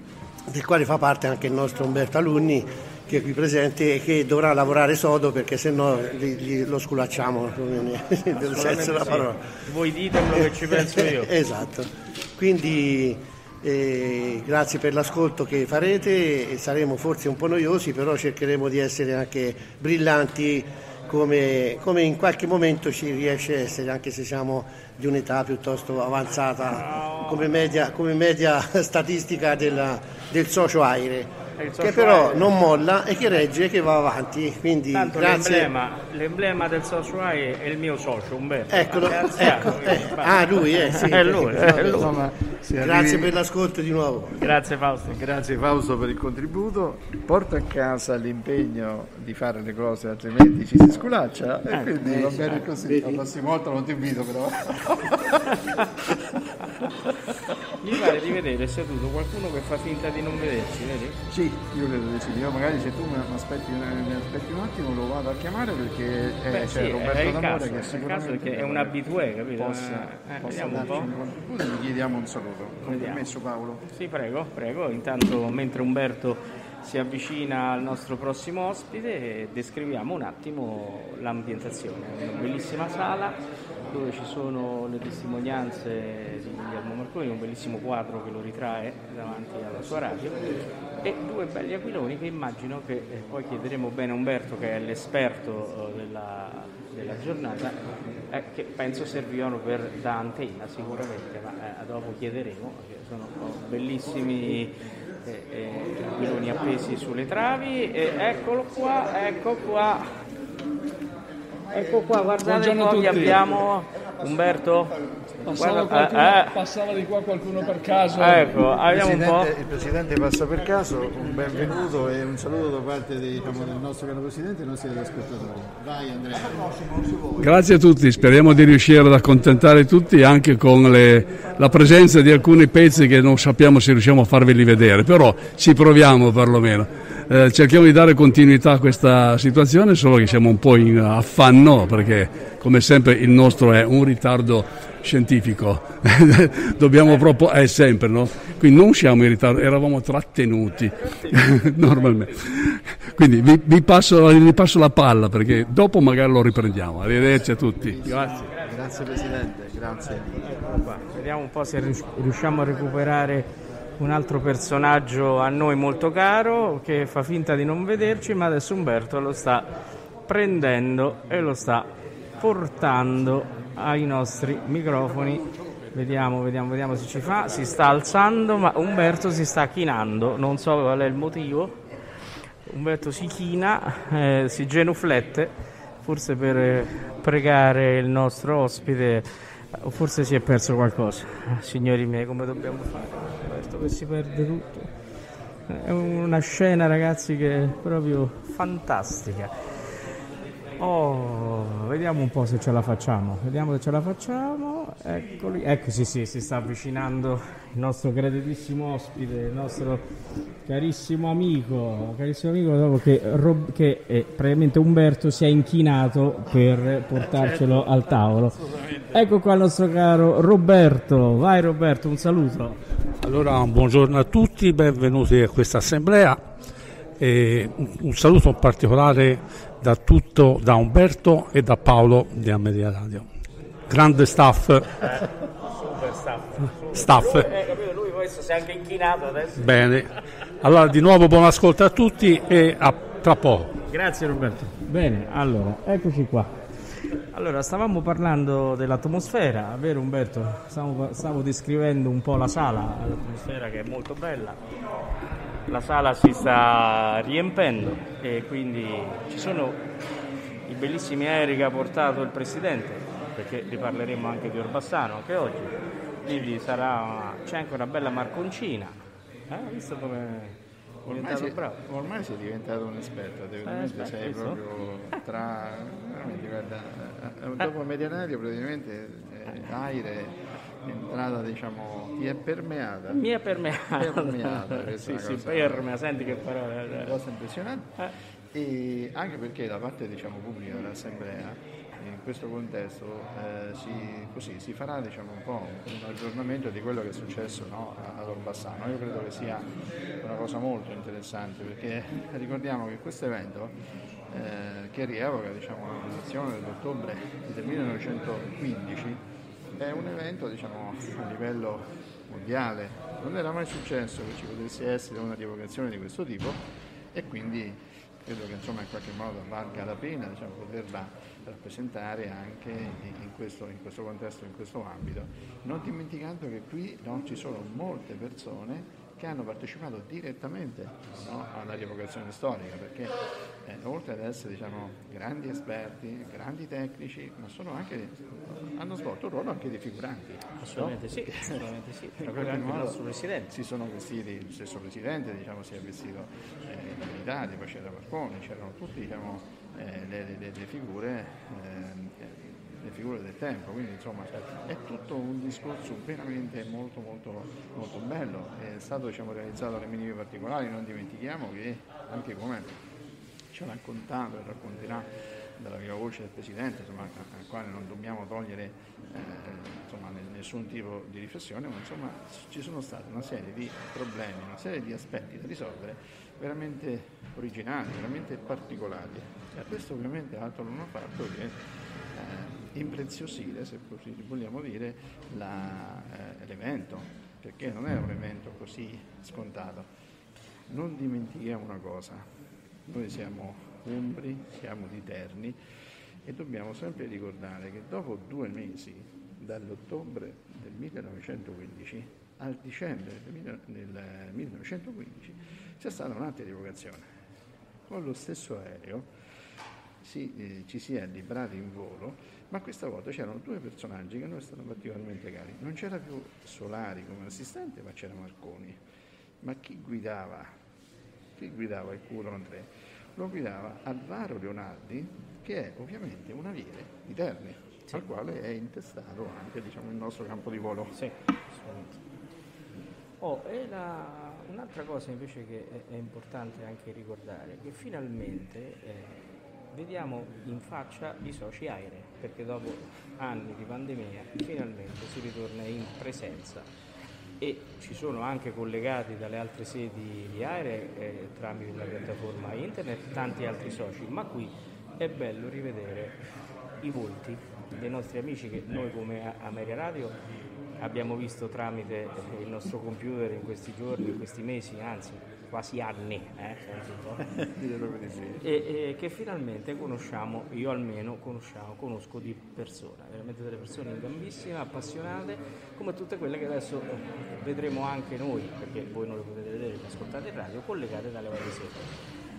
del quale fa parte anche il nostro Umberto Alunni, che è qui presente e che dovrà lavorare sodo perché se no lo sculacciamo nel senso della parola. Voi dite quello che ci penso io. esatto. Quindi e grazie per l'ascolto che farete, saremo forse un po' noiosi, però cercheremo di essere anche brillanti come, come, in qualche momento ci riesce a essere, anche se siamo di un'età piuttosto avanzata come media, come media statistica della, del socio aire che però non molla e che regge e che va avanti. Quindi Tanto grazie. L'emblema, l'emblema del socio è il mio socio Umberto. Eccolo, ecco, eh. ah lui, eh, sì, è lui, è lui. Insomma, grazie per l'ascolto di nuovo. Grazie Fausto. Grazie Fausto per il contributo. Porta a casa l'impegno di fare le cose, altrimenti ci si sculaccia e eh, quindi eh, va bene così. La prossima volta non ti invito però. Mi pare di vedere seduto qualcuno che fa finta di non vederci, vedi? Sì, io credo di sì. Io magari se tu mi aspetti, mi aspetti un attimo lo vado a chiamare perché è, Beh, c'è sì, Roberto è D'Amore caso, che sicuramente è un abitué, capito? Possa, eh, possa darci un, contributo e gli chiediamo un saluto. Con permesso Paolo? Sì, prego, prego. Intanto mentre Umberto si avvicina al nostro prossimo ospite descriviamo un attimo l'ambientazione. Una bellissima sala dove ci sono le testimonianze di Guglielmo Marconi, un bellissimo quadro che lo ritrae davanti alla sua radio e due belli aquiloni che immagino che eh, poi chiederemo bene a Umberto che è l'esperto eh, della, della giornata eh, che penso servivano per, da antenna sicuramente, ma eh, dopo chiederemo, sono bellissimi eh, eh, appesi sulle travi, e eccolo qua, ecco qua, ecco qua, guardate qua abbiamo Umberto Passava, qualcuno, eh, eh. passava, di qua qualcuno per caso. Ecco, abbiamo un po'. Il Presidente passa per caso, un benvenuto e un saluto da parte diciamo, del nostro caro Presidente e dei nostri telespettatori. Vai Andrea. Grazie a tutti, speriamo di riuscire ad accontentare tutti anche con le, la presenza di alcuni pezzi che non sappiamo se riusciamo a farveli vedere, però ci proviamo perlomeno. Eh, cerchiamo di dare continuità a questa situazione, solo che siamo un po' in affanno perché come sempre il nostro è un ritardo scientifico, dobbiamo proprio, è sempre, no? Quindi non siamo in ritardo, eravamo trattenuti normalmente. Quindi vi, vi, passo, vi, passo, la palla perché dopo magari lo riprendiamo. Arrivederci a tutti. Grazie. Grazie Presidente, grazie. Vediamo un po' se riusciamo a recuperare un altro personaggio a noi molto caro che fa finta di non vederci, ma adesso Umberto lo sta prendendo e lo sta portando ai nostri microfoni. Vediamo, vediamo, vediamo se ci fa. Si sta alzando, ma Umberto si sta chinando. Non so qual è il motivo. Umberto si china, eh, si genuflette, forse per pregare il nostro ospite, o forse si è perso qualcosa. Signori miei, come dobbiamo fare? Umberto che si perde tutto. È una scena, ragazzi, che è proprio fantastica. Oh, vediamo un po' se ce la facciamo. Vediamo se ce la facciamo. Eccoli. Ecco, sì, sì, si sta avvicinando il nostro graditissimo ospite, il nostro carissimo amico, carissimo amico dopo che, Rob, che eh, praticamente Umberto si è inchinato per portarcelo al tavolo. Ecco qua il nostro caro Roberto. Vai Roberto, un saluto. Allora, buongiorno a tutti, benvenuti a questa assemblea. E un saluto in particolare da tutto da Umberto e da Paolo di Ameria Radio. Grande staff. Eh, super staff. staff. Lui, eh, capito, lui questo si è anche inchinato adesso. Bene. Allora di nuovo buon ascolto a tutti e a tra poco. Grazie Roberto. Bene, allora, eccoci qua. Allora, stavamo parlando dell'atmosfera, vero Umberto? Stavo, stavo descrivendo un po' la sala, l'atmosfera che è molto bella la sala si sta riempendo e quindi ci sono i bellissimi aerei che ha portato il Presidente, perché riparleremo anche di Orbassano anche oggi, quindi sarà, c'è anche una bella marconcina. Eh, visto come ormai bravo. ormai sei diventato un esperto, eh, sei proprio tra veramente, guarda, eh, dopo Medianario praticamente eh, aire l'entrata diciamo ti è permeata mi è permeata, permeata sì, sì, permea, senti che parola una cosa impressionante eh. e anche perché da parte diciamo pubblica dell'assemblea in questo contesto eh, si, così, si, farà diciamo, un po' un aggiornamento di quello che è successo no, ad Orbassano. Io credo che sia una cosa molto interessante perché ricordiamo che questo evento eh, che rievoca diciamo, l'organizzazione dell'ottobre del 1915 è un evento diciamo, a livello mondiale, non era mai successo che ci potesse essere una rievocazione di questo tipo e quindi credo che insomma, in qualche modo valga la pena diciamo, poterla rappresentare anche in questo, in questo, contesto, in questo ambito, non dimenticando che qui no, ci sono molte persone che hanno partecipato direttamente no, alla rievocazione storica, perché eh, oltre ad essere diciamo, grandi esperti, grandi tecnici, ma anche, hanno svolto un ruolo anche di figuranti. Assolutamente no? sì, assolutamente sì. Il nostro Presidente. Si sono vestiti, il stesso Presidente diciamo, si è vestito eh, militari, poi c'era Marconi, c'erano tutte diciamo, eh, le, le, le, figure eh, le figure del tempo, quindi insomma è tutto un discorso veramente molto molto, molto bello, è stato diciamo, realizzato alle minime particolari, non dimentichiamo che anche come ci ha raccontato e racconterà dalla viva voce del Presidente, insomma, al quale non dobbiamo togliere eh, insomma, nessun tipo di riflessione, ma insomma ci sono state una serie di problemi, una serie di aspetti da risolvere veramente originali, veramente particolari. E questo ovviamente altro non ha fatto che eh, impreziosire, se così vogliamo dire, la, eh, l'evento, perché non è un evento così scontato. Non dimentichiamo una cosa, noi siamo umbri, siamo di Terni E dobbiamo sempre ricordare che dopo due mesi, dall'ottobre del 1915 al dicembre del 1915, c'è stata un'altra rievocazione. Con lo stesso aereo si, eh, ci si è librati in volo, ma questa volta c'erano due personaggi che a noi stavano particolarmente cari. Non c'era più Solari come assistente, ma c'era Marconi. Ma chi guidava? Chi guidava il culo Andrea? Lo guidava Alvaro Leonardi, che è ovviamente un aviere di Terni, sì. al quale è intestato anche diciamo, il nostro campo di volo. Sì, Oh, e la, un'altra cosa invece che è, è, importante anche ricordare, che finalmente eh, vediamo in faccia i soci aerei, perché dopo anni di pandemia finalmente si ritorna in presenza. E ci sono anche collegati dalle altre sedi di aerei eh, tramite la piattaforma internet tanti altri soci, ma qui è bello rivedere i volti dei nostri amici che noi come Ameria Radio abbiamo visto tramite il nostro computer in questi giorni, in questi mesi, anzi quasi anni, eh, e, e, che finalmente conosciamo, io almeno conosciamo, conosco di persona, veramente delle persone in gambissime, appassionate, come tutte quelle che adesso vedremo anche noi, perché voi non le potete vedere, le ascoltate in radio, collegate dalle varie sedi.